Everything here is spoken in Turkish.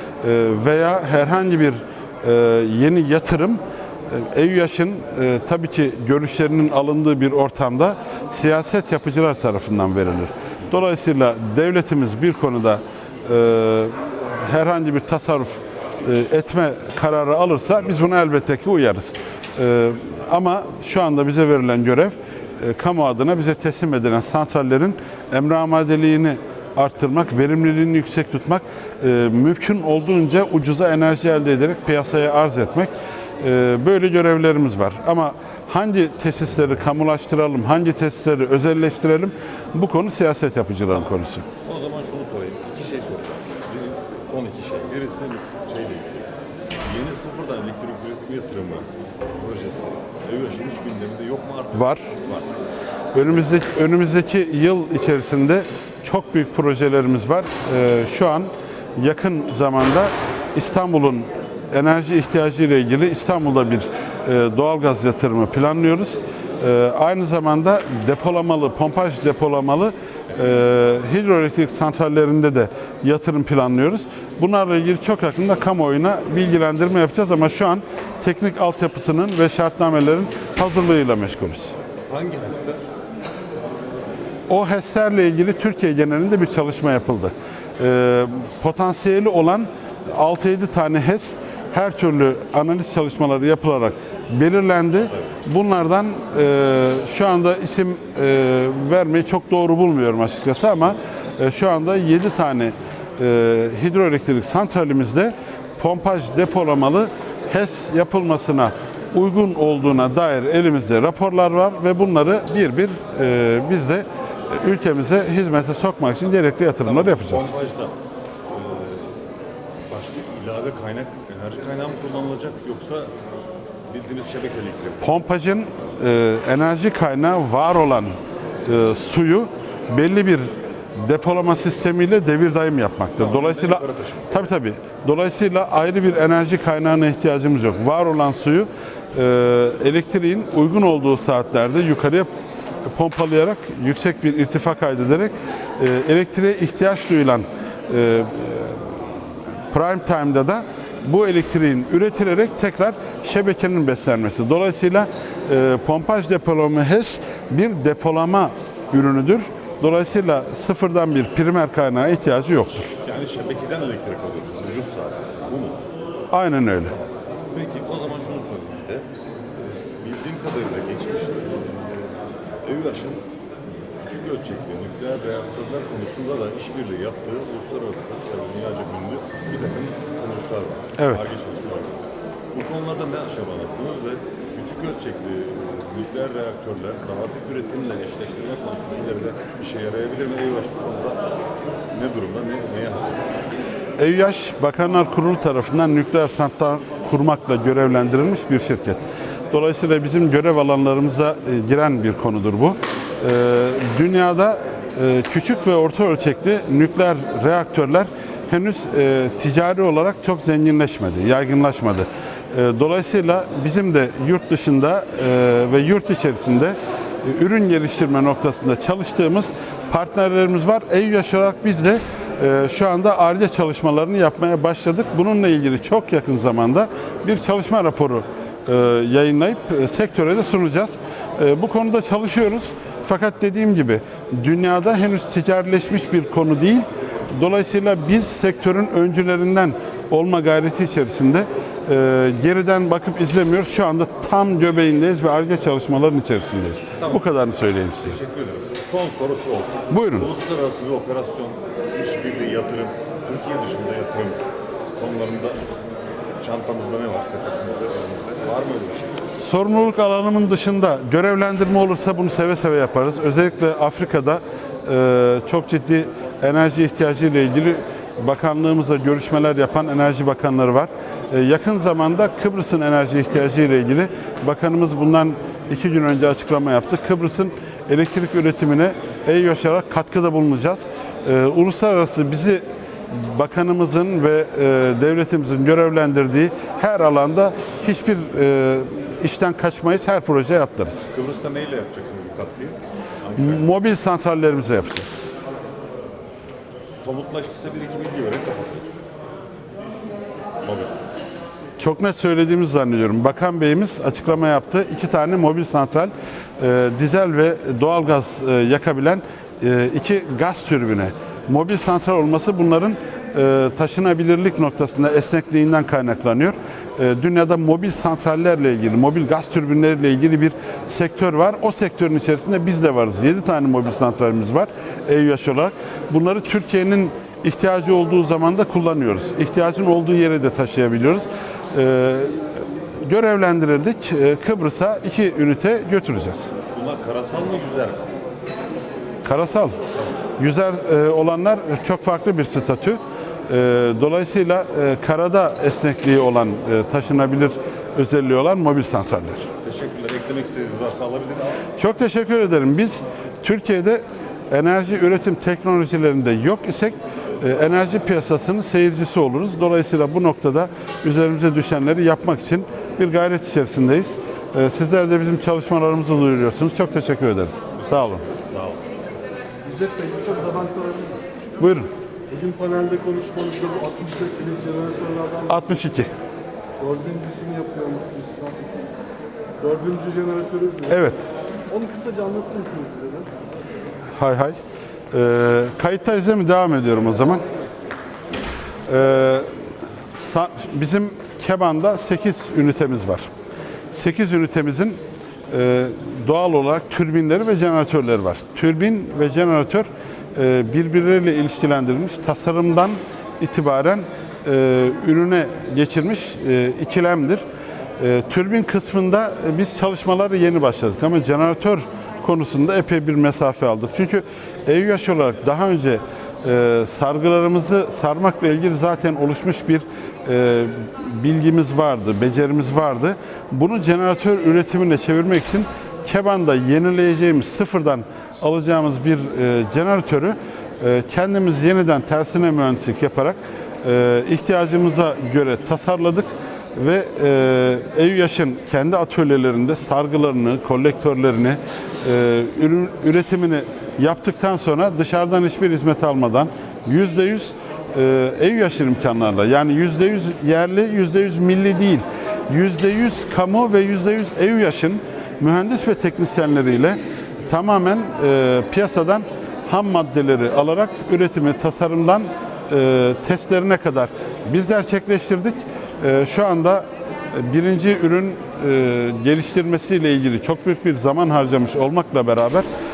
veya herhangi bir e, yeni yatırım EÜYAŞ'ın e, tabii ki görüşlerinin alındığı bir ortamda siyaset yapıcılar tarafından verilir. Dolayısıyla devletimiz bir konuda e, herhangi bir tasarruf etme kararı alırsa biz buna elbette ki uyarız. E, Ama şu anda bize verilen görev e, kamu adına bize teslim edilen santrallerin emre amadeliğini arttırmak, verimliliğini yüksek tutmak, e, mümkün olduğunca ucuza enerji elde ederek piyasaya arz etmek e, böyle görevlerimiz var. Ama hangi tesisleri kamulaştıralım, hangi tesisleri özelleştirelim bu konu siyaset yapıcıların konusu. O zaman şunu sorayım. İki şey soracağım. Son iki şey. Birisi ilgili. Yeni sıfırdan elektrik üretim yatırımı projesi EÜYAŞ'ın hiç gündeminde yok mu artık? Var. Var. Önümüzdeki önümüzdeki yıl içerisinde çok büyük projelerimiz var. Ee, şu an yakın zamanda İstanbul'un enerji ihtiyacı ile ilgili İstanbul'da bir e, doğalgaz yatırımı planlıyoruz. Ee, aynı zamanda depolamalı, pompaj depolamalı e, hidroelektrik santrallerinde de yatırım planlıyoruz. Bunlarla ilgili çok yakında kamuoyuna bilgilendirme yapacağız ama şu an teknik altyapısının ve şartnamelerin hazırlığıyla meşgulüz. Hangi hasta? O HES'lerle ilgili Türkiye genelinde bir çalışma yapıldı. Ee, potansiyeli olan 6-7 tane HES her türlü analiz çalışmaları yapılarak belirlendi. Bunlardan e, şu anda isim e, vermeyi çok doğru bulmuyorum açıkçası ama e, şu anda 7 tane e, hidroelektrik santralimizde pompaj depolamalı HES yapılmasına uygun olduğuna dair elimizde raporlar var ve bunları bir bir e, biz de ülkemize hizmete sokmak için gerekli yatırımlar yapacağız. Pompajda e, başka ilave kaynak, enerji kaynağı mı kullanılacak yoksa bildiğiniz şebekeli iklim? Pompajın e, enerji kaynağı var olan e, suyu belli bir depolama sistemiyle devir daim yapmaktır. Dolayısıyla yukarı taşıyor. tabii tabii. Dolayısıyla ayrı bir enerji kaynağına ihtiyacımız yok. Var olan suyu e, elektriğin uygun olduğu saatlerde yukarıya pompalayarak yüksek bir irtifa kaydederek e, elektriğe ihtiyaç duyulan e, prime time'da da bu elektriğin üretilerek tekrar şebekenin beslenmesi. Dolayısıyla e, pompaj depolama HES bir depolama ürünüdür. Dolayısıyla sıfırdan bir primer kaynağa ihtiyacı yoktur. Yani şebekeden elektrik alıyorsunuz ucuz saat. Bu mu? Aynen öyle. Peki o zaman şunu sorayım bir de. Ee, Bildiğim kadarıyla geçmişte EÜAŞ'ın küçük ölçekli nükleer reaktörler konusunda da işbirliği yaptığı uluslararası tabii dünyaca ünlü bir takım kuruluşlar var. Evet. Arge çalışmalar var. Bu konularda ne aşamadasınız ve küçük ölçekli nükleer reaktörler rahatlık üretimle eşleştirme konusunda ileride işe yarayabilir mi? EÜAŞ bu ne durumda, ne, neye hazır? EÜYAŞ Bakanlar Kurulu tarafından nükleer santral kurmakla görevlendirilmiş bir şirket. Dolayısıyla bizim görev alanlarımıza e, giren bir konudur bu. E, Dünyada e, küçük ve orta ölçekli nükleer reaktörler henüz e, ticari olarak çok zenginleşmedi, yaygınlaşmadı. E, Dolayısıyla bizim de yurt dışında e, ve yurt içerisinde e, ürün geliştirme noktasında çalıştığımız partnerlerimiz var. EÜYAŞ olarak biz de e, şu anda ARGE çalışmalarını yapmaya başladık. Bununla ilgili çok yakın zamanda bir çalışma raporu e, yayınlayıp e, sektöre de sunacağız. Bu konuda çalışıyoruz. Fakat dediğim gibi dünyada henüz ticarileşmiş bir konu değil. Dolayısıyla biz sektörün öncülerinden olma gayreti içerisinde e, geriden bakıp izlemiyoruz. Şu anda tam göbeğindeyiz ve ARGE çalışmaların içerisindeyiz. Bu kadarını söyleyeyim size. Teşekkür ederim. Son soru şu olsun. Buyurun. Uluslararası bir operasyon, işbirliği, yatırım, Türkiye dışında yatırım konularında çantamızda ne var, sepetimizde, elimizde? Var mı öyle bir şey? Sorumluluk alanımın dışında görevlendirme olursa bunu seve seve yaparız. Özellikle Afrika'da e, çok ciddi enerji ihtiyacı ile ilgili bakanlığımızla görüşmeler yapan enerji bakanları var. E, yakın zamanda Kıbrıs'ın enerji ihtiyacı ile ilgili bakanımız bundan iki gün önce açıklama yaptı. Kıbrıs'ın elektrik üretimine EYOŞ olarak katkıda bulunacağız. E, uluslararası bizi bakanımızın ve e, devletimizin görevlendirdiği her alanda hiçbir işten kaçmayız, her projeye atlarız. Kıbrıs'ta neyle yapacaksınız bu katkıyı? Mobil santrallerimize yapacağız. Somutlaştıysa bir iki bilgi kapatalım. Mobil. Çok net söylediğimizi zannediyorum. Bakan Beyimiz açıklama yaptı. İki tane mobil santral, e, dizel ve doğalgaz e, yakabilen e, iki gaz türbine. Mobil santral olması bunların e, taşınabilirlik noktasında esnekliğinden kaynaklanıyor. E, dünyada mobil santrallerle ilgili, mobil gaz türbinleriyle ilgili bir sektör var. O sektörün içerisinde biz de varız. 7 tane mobil santralimiz var EÜYAŞ olarak. Bunları Türkiye'nin ihtiyacı olduğu zaman da kullanıyoruz. İhtiyacın olduğu yere de taşıyabiliyoruz. Ee, görevlendirildik. Ee, Kıbrıs'a iki ünite götüreceğiz. Bunlar karasal mı güzel? Karasal. Yüzer e, olanlar çok farklı bir statü. Ee, dolayısıyla e, karada esnekliği olan, e, taşınabilir özelliği olan mobil santraller. Teşekkürler. Eklemek istediğiniz varsa alabiliriz. Çok teşekkür ederim. Biz Türkiye'de enerji üretim teknolojilerinde yok isek e, enerji piyasasının seyircisi oluruz. Dolayısıyla bu noktada üzerimize düşenleri yapmak için bir gayret içerisindeyiz. Sizler de bizim çalışmalarımızı duyuruyorsunuz. Çok teşekkür ederiz. Sağ olun. Sağ olun. Buyurun. Bugün panelde konuşmanızda bu 60 dakikalık jeneratörlerden 62. dördüncüsünü yapıyormuşsunuz. Dördüncü jeneratörü mü? Evet. Onu kısaca anlatır mısınız bize de? Hay hay. Ee, değil mi? Devam ediyorum o zaman. Ee, bizim Keban'da 8 ünitemiz var. 8 ünitemizin e, doğal olarak türbinleri ve jeneratörleri var. Türbin ve jeneratör birbirleriyle ilişkilendirilmiş tasarımdan itibaren e, ürüne geçirmiş e, ikilemdir. E, türbin kısmında e, biz çalışmaları yeni başladık ama jeneratör konusunda epey bir mesafe aldık. Çünkü EÜYAŞ olarak daha önce e, sargılarımızı sarmakla ilgili zaten oluşmuş bir e, bilgimiz vardı, becerimiz vardı. Bunu jeneratör üretimine çevirmek için Keban'da yenileyeceğimiz sıfırdan alacağımız bir e, jeneratörü e, kendimiz yeniden tersine mühendislik yaparak e, ihtiyacımıza göre tasarladık ve e, EÜYAŞ'ın kendi atölyelerinde sargılarını, kolektörlerini, e, ürün üretimini yaptıktan sonra dışarıdan hiçbir hizmet almadan %100 e, EÜYAŞ'ın imkanlarla yani %100 yerli, %100 milli değil, %100 kamu ve %100 EÜYAŞ'ın mühendis ve teknisyenleriyle tamamen e, piyasadan ham maddeleri alarak üretimi tasarımdan e, testlerine kadar biz gerçekleştirdik. E, şu anda e, birinci ürün e, geliştirmesiyle ilgili çok büyük bir zaman harcamış olmakla beraber